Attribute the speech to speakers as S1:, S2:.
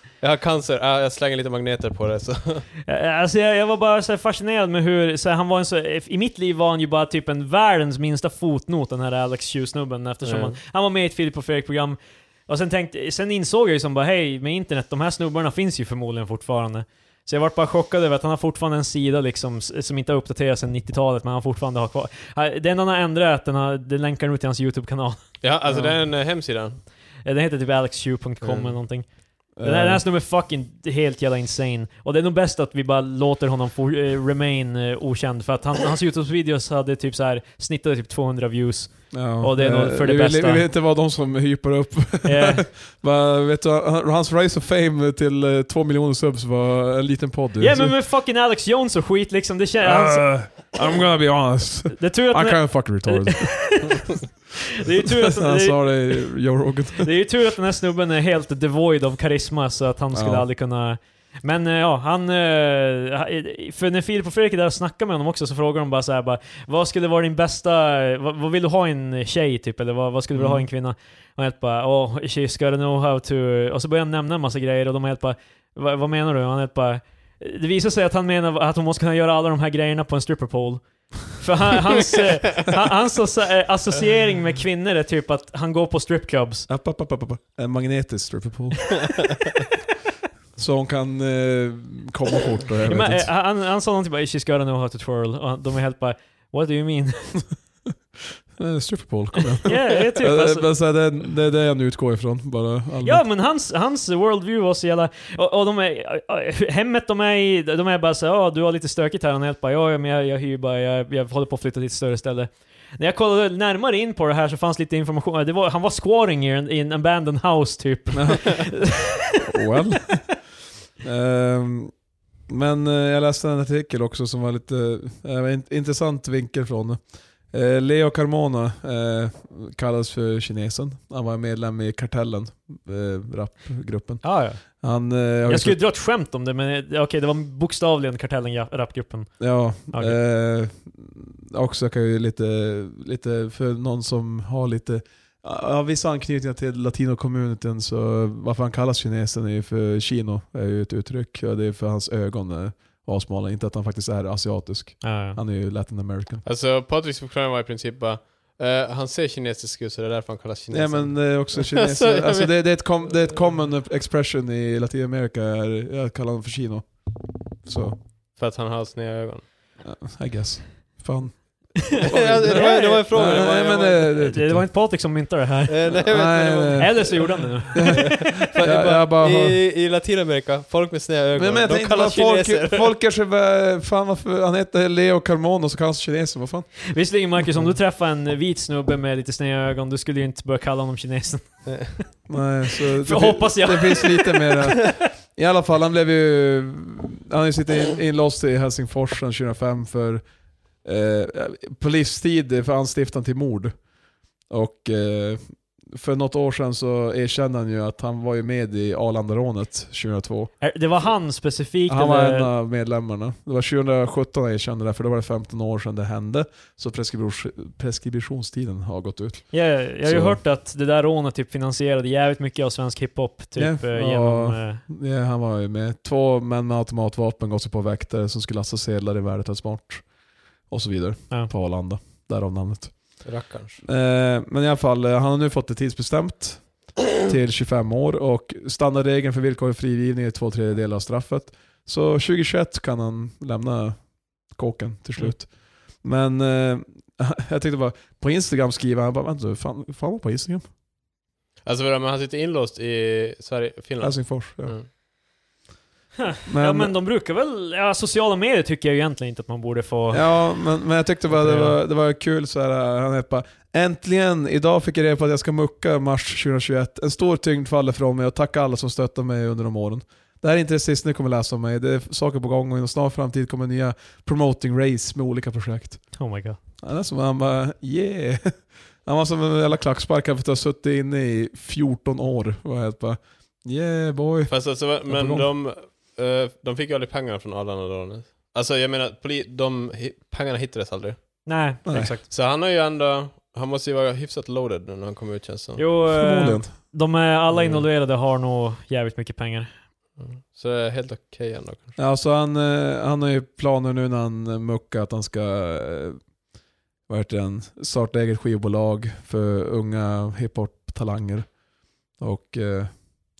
S1: Jag har cancer, ah, jag slänger lite magneter på det så.
S2: Eh, alltså jag, jag var bara så här fascinerad med hur, så här, han var en så, eh, i mitt liv var han ju bara typ en världens minsta fotnot den här Alex Chew-snubben eftersom
S1: Mm.
S2: han, han var med i ett Filip och Fredrik-program. Och sen, tänkte, sen insåg jag ju som bara hej, med internet, de här snubbarna finns ju förmodligen fortfarande. Så jag vart bara chockad över att han har fortfarande en sida liksom, s- som inte har uppdaterats sedan 90-talet, men han fortfarande har kvar. Han- Det enda han har ändrat är att den, har, den länkar ut till hans YouTube-kanal.
S1: Ja, alltså
S3: Ja.
S1: den eh, hemsidan.
S2: Eh, Den heter typ alexchew.com
S1: Mm.
S2: eller någonting. Den här, den
S3: Eh. Ehm.
S2: här snubben är fucking helt jävla insane. Och det är nog bäst att vi bara låter honom få eh, remain eh, okänd, för att han, hans Youtube-videos hade typ så här snittade typ 200 views.
S3: Ja,
S2: och det är nog
S3: eh,
S2: för det
S3: vi,
S2: bästa.
S3: Vill, vi vill inte vara de som hypar upp.
S2: Eh,
S3: Va, vet du, han- hans rise of fame till eh, två miljoner subs var en liten podd.
S2: Ja men med fucking Alex Jones och skit liksom, det känns... Alltså,
S3: Uh, I'm gonna be honest.
S2: det är tur att...
S3: I'm
S2: Den,
S3: kind of fucking retarded.
S2: det är tur att...
S3: Han
S2: det är-
S3: sa det i Joe Rogan.
S2: Det är ju tur att den här snubben är helt devoid av karisma så att han skulle
S3: Ja.
S2: aldrig kunna... Men eh, ja, han... eh, För när Filip och Fredrik är där och snackar med honom också så frågar de bara så här, bara Vad skulle vara din bästa... Vad, vad vill du ha i en tjej typ? Eller vad, vad skulle du vilja ha i en kvinna? Och han helt bara oh, she's gotta know how to... Och så börjar han nämna en massa grejer och de är helt bara "Va- Vad menar du? Och han helt bara det visar sig att han menar att hon måste kunna göra alla de här grejerna på en stripperpole. För han, hans, eh, han, hans asso- associering med kvinnor är typ att han går på stripclubs
S3: App, app, app, app, app. En magnetisk stripperpool. Så hon kan eh, komma fort och jag
S2: Ja,
S3: vet
S2: Men, eh,
S3: inte.
S2: han, han sa någonting bara 'She's gotta know how to twirl' och han- de är helt bara 'What do you mean?'
S3: Eh, Stripperpool, kom igen.
S2: Ja, det är typ
S3: Eh,
S2: alltså.
S3: men så här, det, det är det jag nu utgår ifrån. Bara allmänt.
S2: Ja men hans, hans worldview var så jävla... Och, och de är, eh, hemmet de är i, de är bara så ja du har lite stökigt här, han är helt bara 'Ja ja, men jag, jag hyr bara, jag, jag håller på att flytta till ett större ställe' När jag kollade närmare in på det här så fanns lite information, det var, han var squatting i en, i en abandoned house typ.
S3: Well. Ehm, men eh, jag läste en artikel också som var lite eh, int- intressant vinkel från det. Eh, Leo Carmona eh, kallas för kinesen. Han var medlem i Kartellen, eh, rapgruppen.
S2: Ah, Ja, ja.
S3: Han, eh, har ju
S2: Jag skulle dra ett skämt om det men eh, okej, det var bokstavligen kartellen, ja, rapgruppen.
S3: Ja,
S2: Okej.
S3: eh, också kan ju lite, lite, för någon som har lite, ja, vissa anknytningar till latino-communityn så varför han kallas kinesen är ju för kino, är ju ett uttryck. Ja, det är för hans ögon är asmala, inte att han faktiskt är asiatisk.
S2: Ja, Ah, ja.
S3: Han är ju latin american.
S1: Alltså Patriks förklaring var i princip bara, eh, han ser kinesisk ut så det är därför han kallas
S3: Nej
S1: kinesen.
S3: men det är också
S1: Alltså, jag
S3: kineser, alltså,
S1: vet-
S3: det, det, är ett com, det är ett common expression i Latinamerika, är- jag kallar honom för kino. Så,
S1: För att han har sneda ögon.
S3: Eh, I guess. Fan.
S1: det, var, det var en fråga. det var-
S3: Nej,
S1: jag
S3: men
S1: var-
S3: det- det-
S2: Det var inte Patrik som myntade det här.
S1: Eh, nej, jag vet, men
S3: Nej,
S1: det var-
S3: nej.
S2: Eller så gjorde han det nu.
S1: Fan,
S3: Jag-
S1: jag bara,
S3: jag bara har-
S1: i, I Latinamerika, folk med sneda ögon,
S3: Men, men jag
S1: de
S3: tänkte bara,
S1: kallas kineser.
S3: folk, folk kanske bara, fan varför, han heter Leo Carmona så kallas han kineser, vad fan?
S2: Visserligen Marcus, om du träffar en vit snubbe med lite sneda ögon, du skulle ju inte börja kalla honom kinesen.
S3: Nej, så det,
S2: För hoppas jag.
S3: det finns lite mer. I alla fall, han blev ju, han har ju suttit in- inlåst i Helsingfors sedan 2005 för eh, på livstid för anstiftan till mord. Och eh, för något år sedan så erkände han ju att han var ju med i Arlandarånet 2002.
S2: Är- Det var han specifikt
S3: Han var
S2: eller?
S3: en av medlemmarna. Det var 2017 han erkände det, för då var det 15 år sedan det hände. Så preskribus- preskriptionstiden har gått ut.
S2: Ja, ja, jag har ju
S3: Så-
S2: hört att det där rånet typ finansierade jävligt mycket av svensk hiphop. Typ
S3: Ja,
S2: eh,
S3: ja.
S2: genom... eh,
S3: Ja, han var ju med. Två män med automatvapen gav sig på väktare som skulle lasta sedlar i värdet av smart. Och så vidare.
S2: Ja.
S3: På Arlanda. Därav namnet.
S1: Rackarns.
S3: Eh, men i alla fall, eh, han har nu fått det tidsbestämt till 25 år och standardregeln för villkorlig frigivning är två tredjedelar av straffet. Så 2021 kan han lämna kåken till slut. Men eh, jag tänkte bara, på Instagram skriver han, bara, vänta nu, fan, fan var på Instagram?
S1: Alltså vadå, men han sitter inlåst i Sverige, Finland?
S3: Helsingfors. Alltså, Ja.
S1: Mm.
S2: Ja men de brukar väl, ja, sociala medier tycker jag ju egentligen inte att man borde få.
S3: Ja, men, men jag tyckte bara det var, det var kul så här, han heter bara Äntligen! Idag fick jag reda på att jag ska mucka mars 2021. En stor tyngd faller från mig och tack alla som stöttar mig under de åren. Det här är inte det sista ni kommer läsa om mig. Det är saker på gång och inom snar framtid kommer nya promoting race med olika projekt.
S2: Oh my god.
S3: Han är som han bara yeah. Han var som en jävla klackspark för att ha suttit inne i 14 år. Och helt bara yeah boy.
S1: Fast alltså, men
S3: på
S1: de, eh, de fick ju aldrig pengarna från Arlandarånet. Alltså jag menar, poli, de, hi- pengarna hittades aldrig.
S2: Nej,
S3: Nej.
S2: exakt.
S1: Så han har ju ändå, han måste ju vara hyfsat loaded nu när han kommer ut känns det som.
S2: Jo, eh,
S3: Förmodligen.
S2: de är alla
S1: Mm.
S2: involverade har nog jävligt mycket pengar.
S1: Mm. Så det är helt okej ändå kanske.
S3: Ja, så han, eh, han har ju planer nu när han eh, muckar att han ska eh, vad heter den, starta eget skivbolag för unga hiphop-talanger. Och eh,